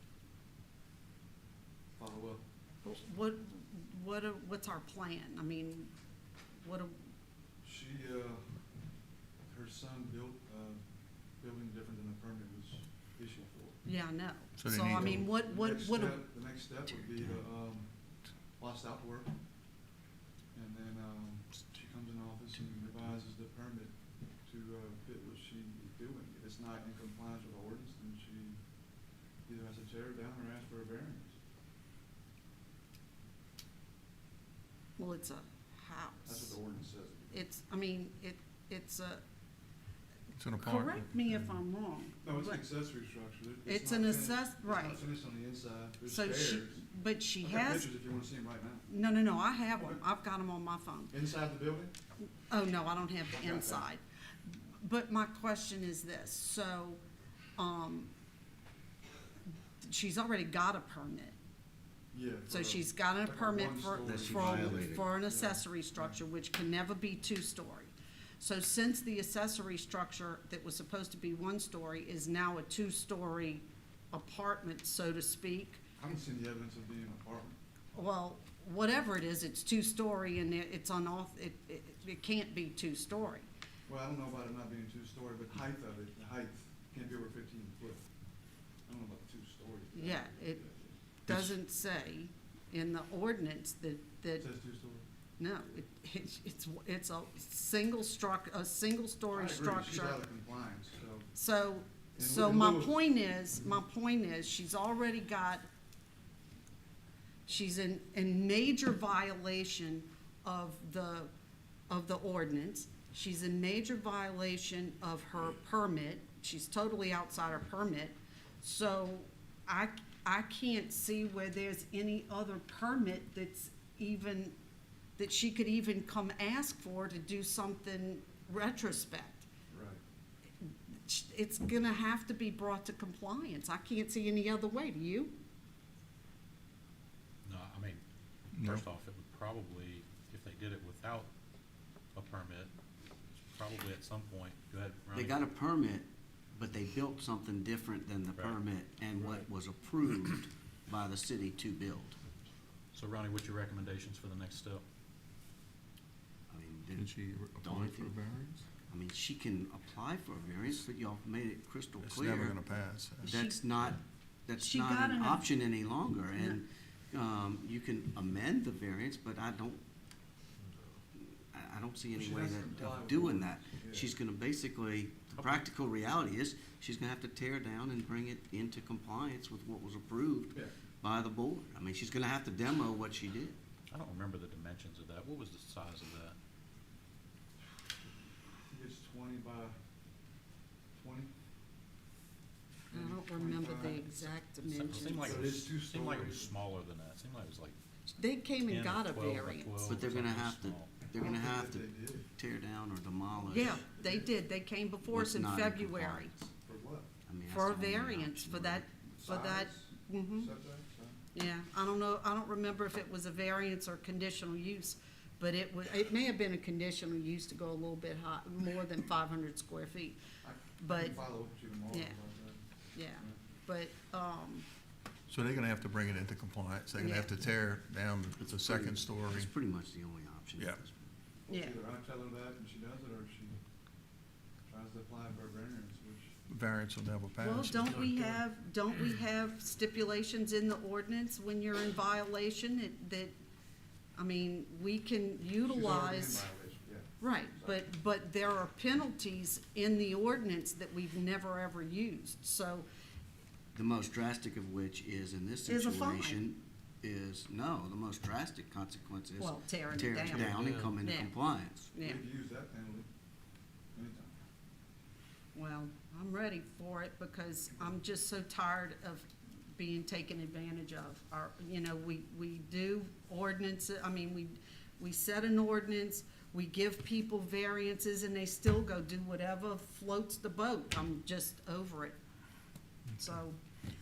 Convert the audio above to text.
Follow up. what, what, are- what's our plan? I mean, what, are- She, uh, her son built, uh, building different than the permit was issued for. yeah, I know. So they So, I need to- mean, what, The what, next what, step- The next step would be to, um, lost out work. And then, um, she comes in office and revises the permit to, uh, fit what she is doing. If it's not in compliance with the ordinance, then she either has to tear it down or ask for a variance. well, it's a That's what house. the ordinance says. It's, I mean, it, it's a, It's an apartment. correct me if I'm wrong. No, it's an but- accessory structure. It- It's not an finished. assess, It's right. not finished on the inside. There's So she, stairs. but she I've got has, pictures if you wanna see them right now. no, no, no, I have them. Okay. I've got them on my phone. Inside the building? Oh, no, I don't have I got the that. inside. But my question is this, so, um, she's already got a permit. Yeah. So for- she's got a Like a permit for, one-story. That she for, violated. for an Yeah. accessory structure, which can never be two-story. So since the accessory structure that was supposed to be one-story is now a two-story apartment, so to speak, I haven't seen the evidence of being an apartment. well, whatever it is, it's two-story and it, it's unoff, it, it, it can't be two-story. Well, I don't know about it not being two-story, but height of it, the height can't be over fifteen foot. I don't know about two-story. Yeah, it- Doesn't say in the ordinance that, that It says two-story. No, it, it's, it's, it's a single struct, a single-story I agree, she's structure. out of compliance, so, So, And so in my lieu of- point is, my point is, she's already got, she's in, in major violation of the, of the ordinance. She's in major violation of her permit. She's totally outside her permit. So I, I can't see where there's any other permit that's even, that she could even come ask for to do something retrospect right. it's gonna have to be brought to compliance. I can't see any other way, do you? No, I mean, No. first off, it would probably, if they did it without a permit, it's probably at some point, go ahead, Ronnie. They got a permit, but they built something different than the Right. permit and what was approved by the city to build. So Ronnie, what's your recommendations for the next step? I mean, Did did, she re- apply Don't for a you- variance? I mean, she can apply for a variance, but y'all made it crystal It's clear. never gonna pass. She- That's not, that's She got not an an- option any longer, and, um, you can amend the variance, but I don't, I, I don't see any She way has to that, comply of with doing the that. ordinance, yeah. She's gonna basically, the practical reality is, she's gonna have to tear down and bring it into compliance with what was approved Yeah. by the board. I mean, she's gonna have to demo what she did. I don't remember the dimensions of that. What was the size of that? I think it's twenty by twenty. I don't remember the 25. exact Mm, It se- it Seemed like dimensions. it But it's was, two seemed like it was stories. smaller than that. Seemed like it was like They came ten and or got a twelve or variance. twelve But or they're gonna something have to, small. they're gonna have to I don't think that they did, tear down or demolish. Yeah, they did. They came before us what's in not February compliance. for what? I mean, that's for a the only variance option, for really. that, for that, mhm. Setbacks, huh? yeah. I don't know, I don't remember if it was a variance or conditional use, but it was, it may have been a conditional use to go a little bit high, more than five hundred square feet, I can But- Follow up with you tomorrow yeah. about that. yeah. Yeah. But, um, So they're gonna have to bring it into compliance. They're gonna Yeah. have to tear down It's the pretty- second story. It's pretty much the only option. at Yeah. this point. yeah, Either I tell her that and she does it, or she tries to apply for a variance, which Variance will never pass. Well, It's don't we not- have, don't we have stipulations in the ordinance when you're in violation that, that, I mean, we can she's already in utilize. violation, yeah. Right, but, but there are penalties in the ordinance that we've never ever used, so, The most drastic of which is in this Is a fine. situation is, no, the most drastic consequence is well, tearing tear it it down. down and come into Yeah. compliance. Yeah, We've used that penalty anytime. well, I'm ready for it because I'm just so tired of being taken advantage of. Our, you know, we, we do ordinance, I mean, we, we set an ordinance, we give people variances and they still go do whatever floats the boat. I'm just over it. So,